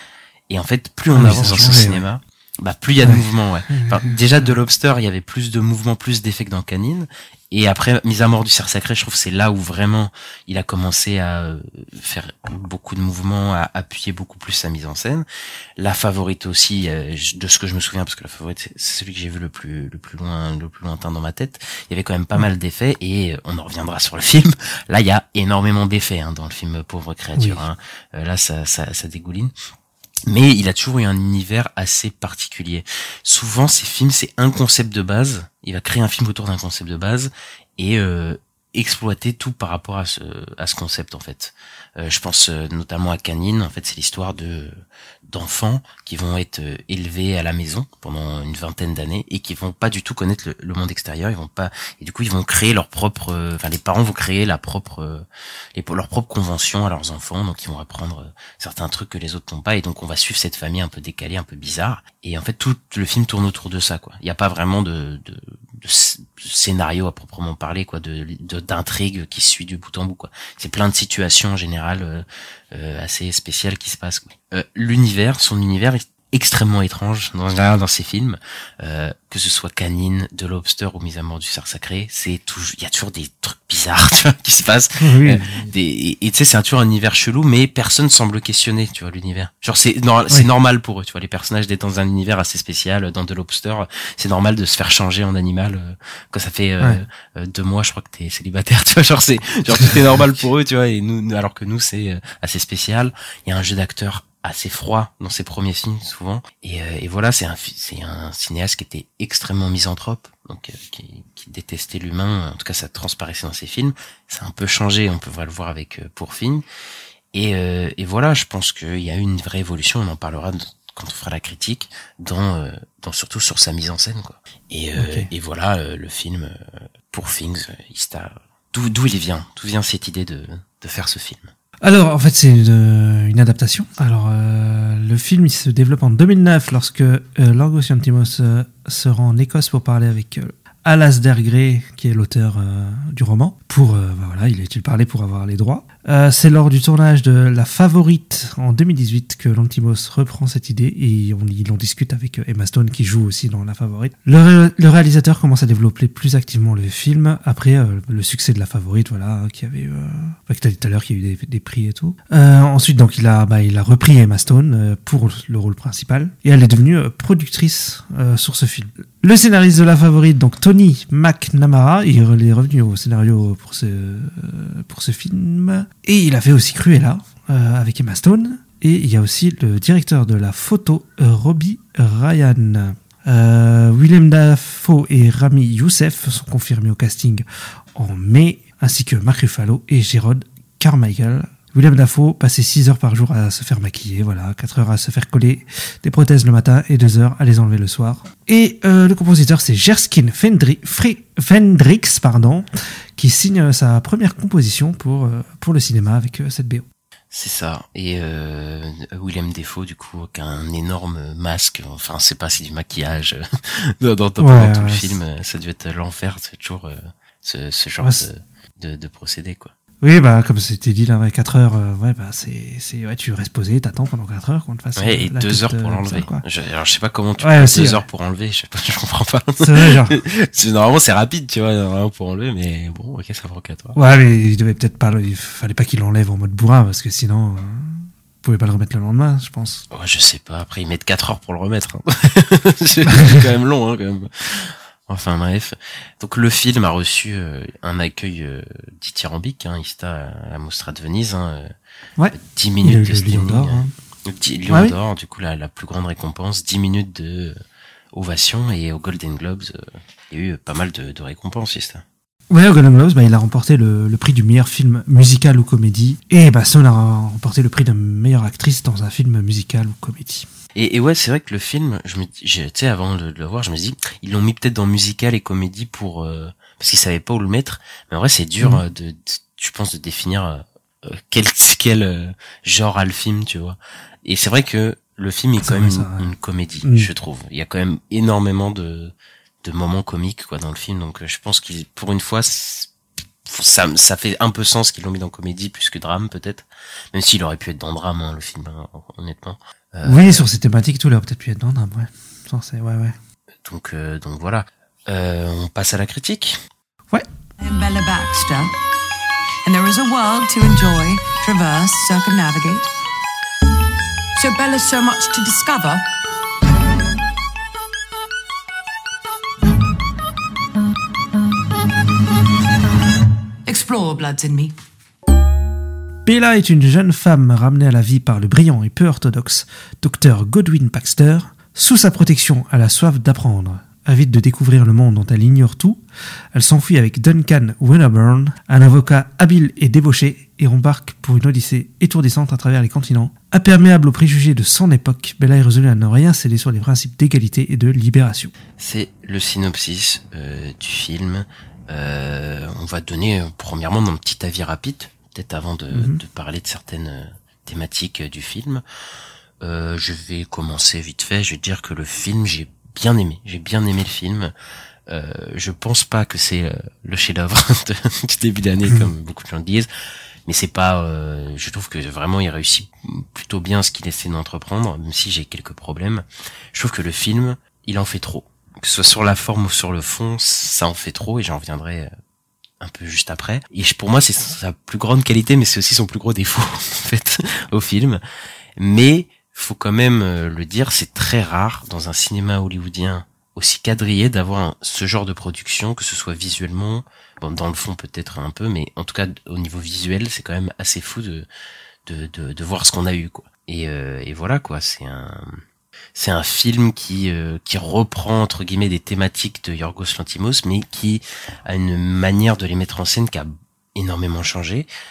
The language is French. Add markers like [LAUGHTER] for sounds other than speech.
Et en fait, plus on Ah oui, avance dans ce cinéma, bah plus il y a de Ouais. mouvement, ouais. Enfin, déjà de Lobster, il y avait plus de mouvement, plus d'effets que dans Canine. Et après, mise à mort du cerf sacré, je trouve que c'est là où vraiment il a commencé à euh, faire beaucoup de mouvements, à appuyer beaucoup plus sa mise en scène. La favorite aussi, euh, de ce que je me souviens, parce que la favorite c'est celui que j'ai vu le plus le plus loin, le plus lointain dans ma tête. Il y avait quand même pas mal d'effets et on en reviendra sur le [LAUGHS] film. Là, il y a énormément d'effets hein, dans le film Pauvre créature. Oui. hein. Euh, là, ça, ça, ça dégouline. Mais il a toujours eu un univers assez particulier. Souvent, ces films, c'est un concept de base. Il va créer un film autour d'un concept de base et euh, exploiter tout par rapport à ce, concept en fait. Euh, je pense euh, notamment à Canine. En fait, c'est l'histoire de d'enfants qui vont être euh, élevés à la maison pendant une vingtaine d'années et qui vont pas du tout connaître le, monde extérieur. Ils vont pas et du coup ils vont créer leur propre. euh, Enfin, les parents vont créer la propre euh, les, leur propre convention à leurs enfants. Donc ils vont apprendre certains trucs que les autres n'ont pas et donc on va suivre cette famille un peu décalée, un peu bizarre. Et en fait, tout le film tourne autour de ça. Quoi. Il n'y a pas vraiment de, de, de sc- scénario à proprement parler, quoi, de d'intrigue qui suit du bout en bout. Quoi. C'est plein de situations en général assez spéciales qui se quoi. Euh, L'univers, son univers extrêmement étrange dans, dans ces films, euh, que ce soit Canine, de Lobster ou Mise à mort du cerf sacré, c'est toujours, il y a toujours des trucs bizarres [LAUGHS] tu vois, qui se passent. Oui. Euh, des, et tu sais, c'est un toujours un univers chelou, mais personne semble questionner, tu vois, l'univers. Genre, c'est c'est Oui. normal pour eux, tu vois, les personnages d'être dans un univers assez spécial, dans The Lobster, c'est normal de se faire changer en animal euh, quand ça fait euh, Ouais. euh, deux mois, je crois que t'es célibataire, [LAUGHS] tu vois, genre c'est genre tout est normal [LAUGHS] pour eux, tu vois, et nous, alors que nous, c'est euh, assez spécial. Il y a un jeu d'acteur assez froid dans ses premiers films souvent. Et, euh, et voilà c'est un c'est un cinéaste qui était extrêmement misanthrope donc euh, qui, qui détestait l'humain. En tout cas ça transparaissait dans ses films. Ça a un peu changé on peut le voir avec euh, et, euh, et voilà je pense qu'il y a eu une vraie évolution on en parlera de- quand on fera la critique dans, euh, dans surtout sur sa mise en scène quoi. Et, euh, et voilà euh, le film pour Things d'où d'où il vient? D'où vient cette idée de de faire ce film? Alors, en fait, c'est une, une adaptation. Alors, euh, le film, il se développe en 2009 lorsque euh, euh, se rend en Écosse pour parler avec euh, Alasdair Gray, qui est l'auteur euh, du roman. Pour, euh, bah voilà, il est-il parlé pour avoir les droits? Euh, c'est lors du tournage de La Favorite en 2018 que Lanthimos reprend cette idée et on, il en discute avec euh, Emma Stone qui joue aussi dans La Favorite. Le, ré- le réalisateur commence à développer plus activement le film après euh, le succès de La Favorite, voilà, qui avait, euh, que t'as dit tout à l'heure, qu'il y a eu des, prix et tout. Ensuite, donc, il a, bah, il a repris Emma Stone pour le rôle principal et elle est devenue productrice sur ce film. Le scénariste de La Favorite, donc Tony McNamara, il est revenu au scénario pour ce, pour ce film et il a fait aussi Cruella euh, avec Emma Stone. Et il y a aussi le directeur de la photo, euh, Robbie Ryan. Euh, Willem Dafoe et Rami Youssef sont confirmés au casting en mai, ainsi que Mark Ruffalo et Gerard Carmichael. Willem Dafoe passait 6 heures par jour à se faire maquiller, voilà, 4 heures à se faire coller des prothèses le matin et 2 heures à les enlever le soir. Et euh, le compositeur c'est Jerskin Fendri, Fendrix, pardon, qui signe sa première composition pour, euh, pour le cinéma avec euh, cette BO. C'est ça. Et euh, William Defoe, du coup, qui a un énorme masque. Enfin, c'est pas, c'est du maquillage [LAUGHS] dans, dans, dans- Ouais, tout le film. Ça devait être l'enfer. C'est toujours euh, ce, ce genre Ouais, de, de, de procédé, quoi. Oui, bah, comme c'était dit là, ouais, 4 heures, euh, ouais, bah, c'est, c'est, ouais, tu restes posé, t'attends pendant 4 heures qu'on te fasse. Ouais, euh, et la deux toute, heures pour euh, l'enlever. Je, alors, je sais pas comment tu Ouais, deux ouais. heures pour enlever. Je sais pas, [LAUGHS] je comprends pas. C'est vrai, genre. [LAUGHS] Normalement, c'est rapide, tu vois, normalement pour enlever, mais bon, ok, ça prend 4 heures. Ouais, mais il devait peut-être pas, il fallait pas qu'il l'enlève en mode bourrin, parce que sinon, euh, vous pouvez pas le remettre le lendemain, je pense. Ouais, je sais pas. Après, ils mettent 4 heures pour le remettre. hein. [LAUGHS] c'est quand même long, hein, quand même. Enfin bref. Donc le film a reçu euh, un accueil euh, dithyrambique, hein, Ista à la Mostra de Venise. Hein, euh, Ouais. 10 Il a minutes de Lion standing, d'Or. hein. Le petit Lion Ah oui d'Or, du coup la, la plus grande récompense, 10 minutes de euh, ovation et au Golden Globes, euh, il y a eu pas mal de, de récompenses, Ista. Ouais, au Golden Globes, bah, il a remporté le, le prix du meilleur film musical ou comédie. Et bah, Stone a remporté le prix de meilleure actrice dans un film musical ou comédie. Et, et ouais, c'est vrai que le film, je me, tu sais, avant de, de le voir, je me dis, ils l'ont mis peut-être dans musical et comédie pour euh, parce qu'ils savaient pas où le mettre. Mais en vrai, c'est dur Mhm. euh, de, de- je pense, de définir euh, euh, quel [LAUGHS] quel euh, genre a le film, tu vois. Et c'est vrai que le film est C'est quand même une, ça, ouais. une comédie, Mhm. je trouve. Il y a quand même énormément de de moments comiques quoi dans le film, donc je pense qu'ils, pour une fois, ça, ça fait un peu sens qu'ils l'ont mis dans comédie plus que drame peut-être, même s'il aurait pu être dans drame hein, le film, hein, honnêtement. Euh, Oui, sur ces thématiques, tout, il aurait peut-être pu être dans un drame, ouais. Ça, c'est, ouais, ouais. Donc, euh, donc voilà. Euh, on passe à la critique. I'm Bella Baxter, and there is a world to enjoy, traverse, circumnavigate. So Bella's so much to discover. Explore, bloods in me. Bella est une jeune femme ramenée à la vie par le brillant et peu orthodoxe docteur Godwin Baxter. Sous sa protection, elle a soif d'apprendre. Avide de découvrir le monde dont elle ignore tout, elle s'enfuit avec Duncan Winterburn, un avocat habile et débauché, et embarque pour une odyssée étourdissante à travers les continents. Imperméable aux préjugés de son époque, Bella est résolue à ne rien céder sur les principes d'égalité et de libération. C'est le synopsis euh, du film. Euh, on va donner premièrement mon petit avis rapide, peut-être avant de, Mhm. de parler de certaines euh, thématiques euh, du film. Euh, je vais commencer vite fait. Je vais dire que le film, j'ai bien aimé. J'ai bien aimé le film. Euh, je pense pas que c'est euh, le chef-d'œuvre [LAUGHS] du début d'année comme beaucoup de gens le disent, mais c'est pas. euh, je trouve que vraiment il réussit plutôt bien ce qu'il essaie d'entreprendre, même si j'ai quelques problèmes. Je trouve que le film, il en fait trop. Que ce soit sur la forme ou sur le fond, ça en fait trop et j'en reviendrai euh, un peu juste après. Et pour moi, c'est sa plus grande qualité, mais c'est aussi son plus gros défaut [LAUGHS] en fait au film. Mais faut quand même euh, le dire, c'est très rare dans un cinéma hollywoodien aussi quadrillé d'avoir ce genre de production, que ce soit visuellement, bon dans le fond peut-être un peu, mais en tout cas au niveau visuel, c'est quand même assez fou de de de, de voir ce qu'on a eu quoi. Et euh, et voilà quoi, c'est un c'est un film qui euh, qui reprend entre guillemets des thématiques de Yorgos Lanthimos, mais qui a une manière de les mettre en scène qui a énormément changé.